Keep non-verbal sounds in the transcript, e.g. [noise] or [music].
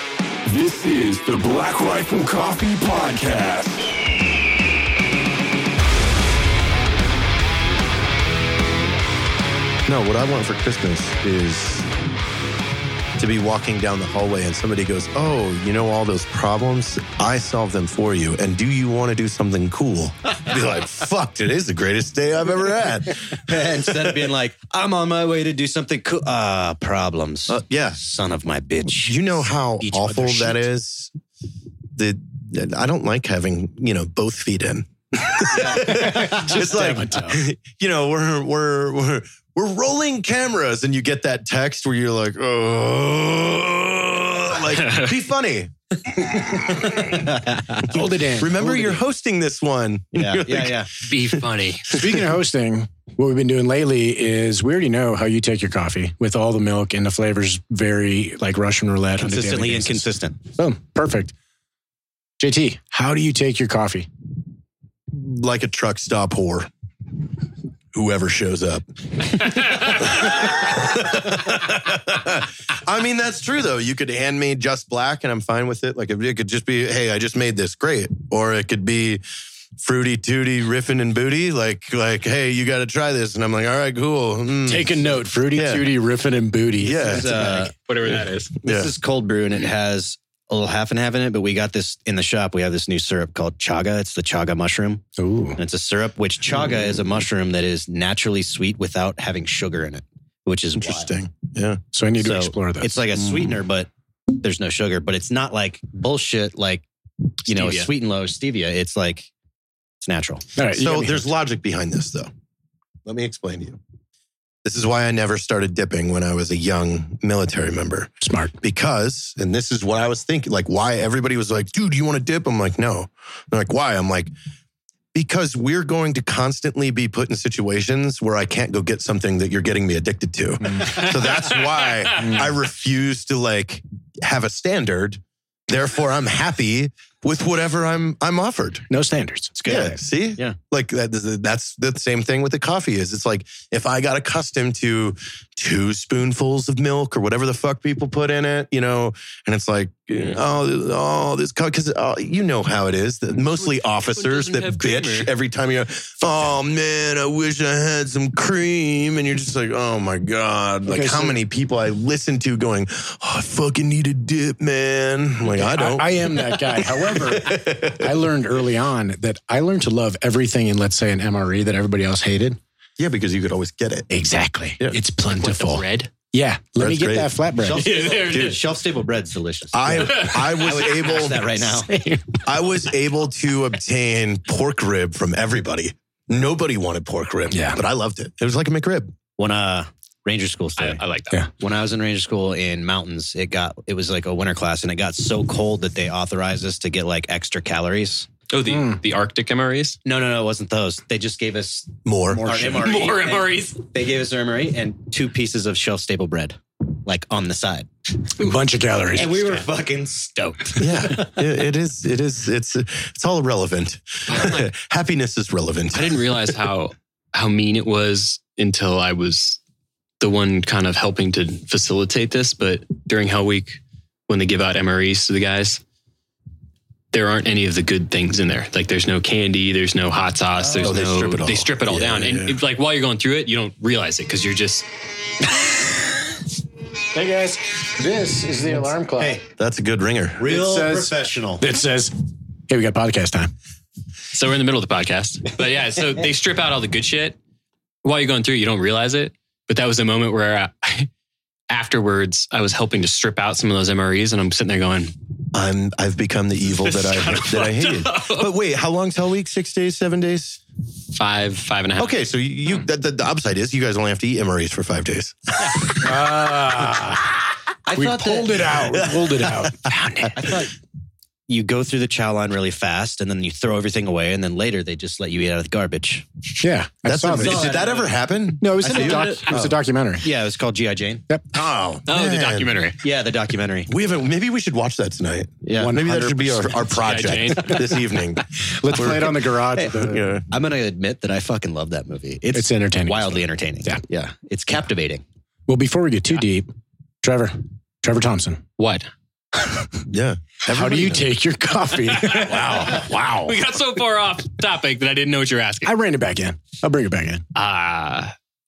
This is the Black Rifle Coffee Podcast. No, what I want for Christmas is to be walking down the hallway and somebody goes, Oh, you know all those problems? I solve them for you. And do you want to do something cool? be like, fuck, today's the greatest day I've ever had. [laughs] Instead of being like, I'm on my way to do something cool. Ah, problems. Uh, yeah. Son of my bitch. You know how Each awful that is? The I don't like having, you know, both feet in. It's [laughs] [laughs] like, you know, we're we're we're we're rolling cameras and you get that text where you're like, oh like be [laughs] funny. [laughs] Hold it in. Remember Hold you're in. hosting this one. yeah, You're yeah, [laughs] yeah. Be funny. Speaking of hosting, what we've been doing lately is we already know how you take your coffee with all the milk and the flavors very like Russian roulette. on a daily Consistently inconsistent. Boom. Perfect. JT, how do you take your coffee? like a truck stop whore. Whoever shows up. I mean, that's true though. You could hand me just black and I'm fine with it. Like it could just be, hey, I just made this great. Or it could be fruity tooty riffing and booty. Like, like, hey, you got to try this. And I'm like, all right, cool. Mm. Take a note. Fruity, Yeah. Tooty, Riffin, and Booty. Yeah. Is, uh, Whatever that is. this Yeah. is cold brew and it has a little half and half in it, but we got this in the shop. We have this new syrup called chaga. It's the chaga mushroom. Ooh. And it's a syrup, which chaga is a mushroom that is naturally sweet without having sugar in it, which is wild. Interesting. Yeah. So I need to explore that. It's like a mm. sweetener, but there's no sugar. But it's not like bullshit, like you know, sweet and low stevia. It's like it's natural. All right, So there's logic behind this, though. Let me explain to you. This is why I never started dipping when I was a young military member. smart. Because, and this is what I was thinking, like why everybody was like, dude, you want to dip? I'm like, no. They're like, why? I'm like, because we're going to constantly be put in situations where I can't go get something that you're getting me addicted to. Mm. so that's why mm. I refuse to like have a standard. Therefore, I'm happy with whatever I'm I'm offered. No standards. It's good. Yeah, see? Yeah. Like that, that's the same thing with the coffee is. It's like if I got accustomed to two spoonfuls of milk or whatever the fuck people put in it, you know, and it's like, oh, oh, this because oh, you know how it is. Mostly officers that bitch creamer? every time you go, oh man, I wish I had some cream, and you're just like, oh my god, like Okay, how so- many people I listen to going, oh, I fucking need a dip, man. I'm like I don't. I, am that guy. [laughs] However, [laughs] I learned early on that I learned to love everything in, let's say, an MRE that everybody else hated. yeah, because you could always get it. Exactly. Yeah. It's What, the plentiful. bread? yeah. Let me get great. that flatbread. Shelf, Yeah, there it dude, is. shelf stable bread's delicious. I I was I able that right now. [laughs] I was able to obtain pork rib from everybody. Nobody wanted pork rib, Yeah. but I loved it. It was like a McRib. When uh Ranger school story. I, I like that. Yeah. when I was in Ranger school in mountains, it got it was like a winter class and it got so cold that they authorized us to get like extra calories. Oh, the, Mm. the Arctic MREs? No, no, no, it wasn't those. They just gave us More. our shit. MRE. More and- MREs. They gave us our MRE and two pieces of shelf stable bread, like on the side. A bunch of calories. And we were fucking stoked. [laughs] Yeah, it, it is. It is. It's. It's all irrelevant. [laughs] Happiness is relevant. I didn't realize how how mean it was until I was the one kind of helping to facilitate this. But during Hell Week, when they give out MREs to the guys, there aren't any of the good things in there. Like there's no candy, there's no hot sauce, there's Oh, they no strip it all. they strip it all Yeah, down. And yeah. it- like while you're going through it, you don't realize it because you're just [laughs] Hey guys, this is the alarm clock. Hey, That's a good ringer. real It says- professional. It says, "Hey, we got podcast time." so we're in the middle of the podcast. But yeah, so they strip out all the good shit while you're going through. You don't realize it, but that was a moment where. I, [laughs] Afterwards, I was helping to strip out some of those MREs, and I'm sitting there going, I'm. I've become the evil that I kinda that I hated. up. But wait, how long's Hell Week? Six days? Seven days? five, five and a half. Okay, so you. you the, the, the upside is you guys only have to eat MREs for five days. [laughs] Ah, [laughs] I we thought pulled that, it out. We pulled it out. Found it. I thought you go through the chow line really fast and then you throw everything away and then later they just let you eat out of the garbage. Yeah, I That's saw a, that. did that ever happen? No, it was, I in a doc, it. it was a oh. documentary. Yeah, it was called GI Jane. Yep. Oh, Oh, the documentary. Yeah, the documentary. We haven't. Maybe we should watch that tonight. Yeah. maybe that should be our, our project [laughs] this evening. Let's play it on the garage. with the- Yeah. I'm going to admit that I fucking love that movie. It's, It's entertaining. wildly entertaining. Yeah. Yeah. It's captivating. Well, before we get too deep, Trevor, Trevor Thompson. What? Yeah. How do you take your coffee? [laughs] Wow. Wow. We got so far off topic that I didn't know what you're asking. I ran it back in. I'll bring it back in. Uh